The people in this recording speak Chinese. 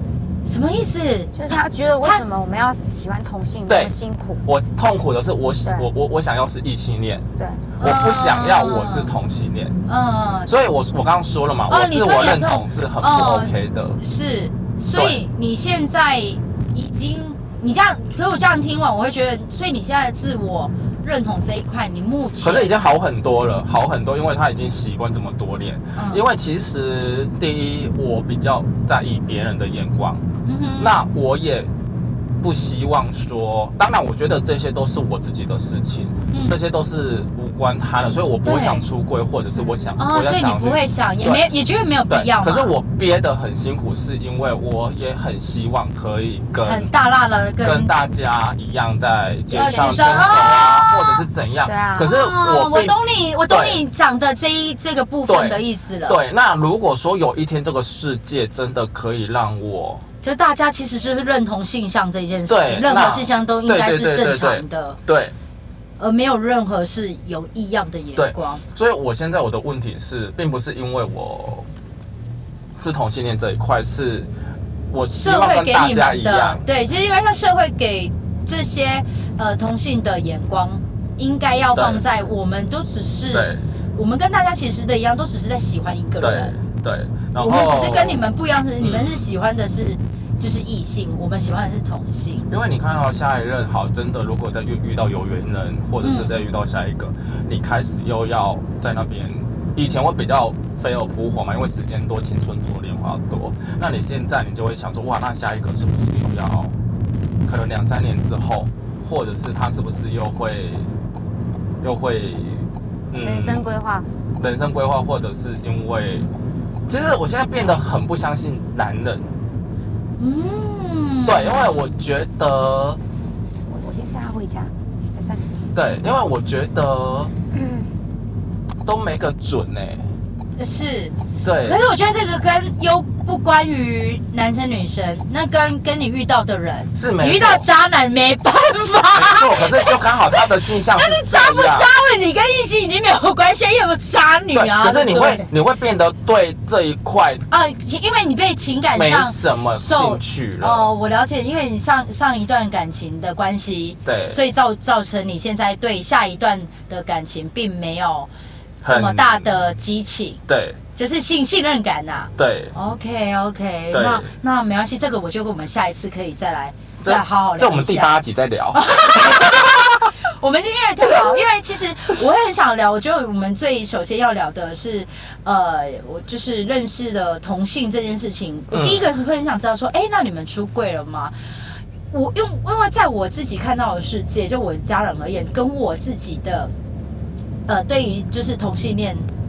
什么意思？ 就是他觉得为什么我们要喜欢同性那对么辛苦？我痛苦的是我喜对我我我想要是异性恋，对，我不想要我是同性恋，嗯，所以我我刚刚说了嘛，哦我你自说我你很认痛同是很不哦 OK 的。是，所以你现在已经，你这样，可是我这样听完，我会觉得，所以你现在的自我认同这一块，你目前可是已经好很多了，好很多，因为他已经习惯这么多年。嗯因为其实第一，我比较在意别人的眼光，嗯哼那我也不希望说，当然，我觉得这些都是我自己的事情，嗯这些都是无关他的，所以我不会对想出柜，或者是我想，哦，我要所以想你不会想，也没也觉得没有必对要，嘛可是我憋得很辛苦，是因为我也很希望可以跟很大辣的跟跟大家一样在街要上接受牵手啊，或者是怎样对啊。可是哦我我并懂你，我懂对你讲的这一这个部分对的意思了。，对，那如果说有一天这个世界真的可以让我，就大家其实是认同性向这件事情，对任何那性向都应该对是对对正对常的，对，而没有任何是有异样的眼对光。所以我现在我的问题是，并不是因为我是同性恋这一块，是我希社望会跟给大你家一们的样，，对，其实因为他社会给这些呃同性的眼光，应该要放对在我们都只是对我们跟大家其实的一样，都只是在喜欢一个对人。对，然我后们只是跟你们不一样，是你们嗯是喜欢的是就是异性，我们喜欢的是同性。因为你看到下一任好，真的如果再遇遇到有缘人，或者是再遇到下一个，你开始又要在那边。以前我比较飞蛾扑火嘛，因为时间多，青春多，年华多。那你现在你就会想说，哇，那下一个是不是又要？可能两三年之后，或者是他是不是又会又会嗯人生规划，人生规划，或者是因为，其实我现在变得很不相信男人，嗯，对，因为我觉得。我我先载他回家，再站。对，因为我觉得嗯，都没个准呢、是，可对，是我觉得这个跟又不关于男生女生，那跟跟你遇到的人，是没你遇错到渣男没办没法。错，可是就刚好他的性向 是那你渣不这样渣了，你跟异性已经没有关系，因为有没有渣女对，啊？可是你对不对会你会变得对这一块啊，其因为你被情感没上什么兴趣了。哦，我了解，因为你上上一段感情的关系，对，所以造造成你现在对下一段的感情并没有这么很大的激情，对就是信信任感呐、对， OK OK，对那那没关系，这个我觉得我们下一次可以再来这再好好聊这我们一第下。八集再聊。 我们今天也特好，因为其实我也很想聊，我觉得我们最首先要聊的是，呃，我就是认识的同性这件事情。我嗯第一个会很想知道说，哎、那你们出柜了吗？我因为因为在我自己看到的世界，就我家人而言，跟我自己的，呃，对于就是同性恋、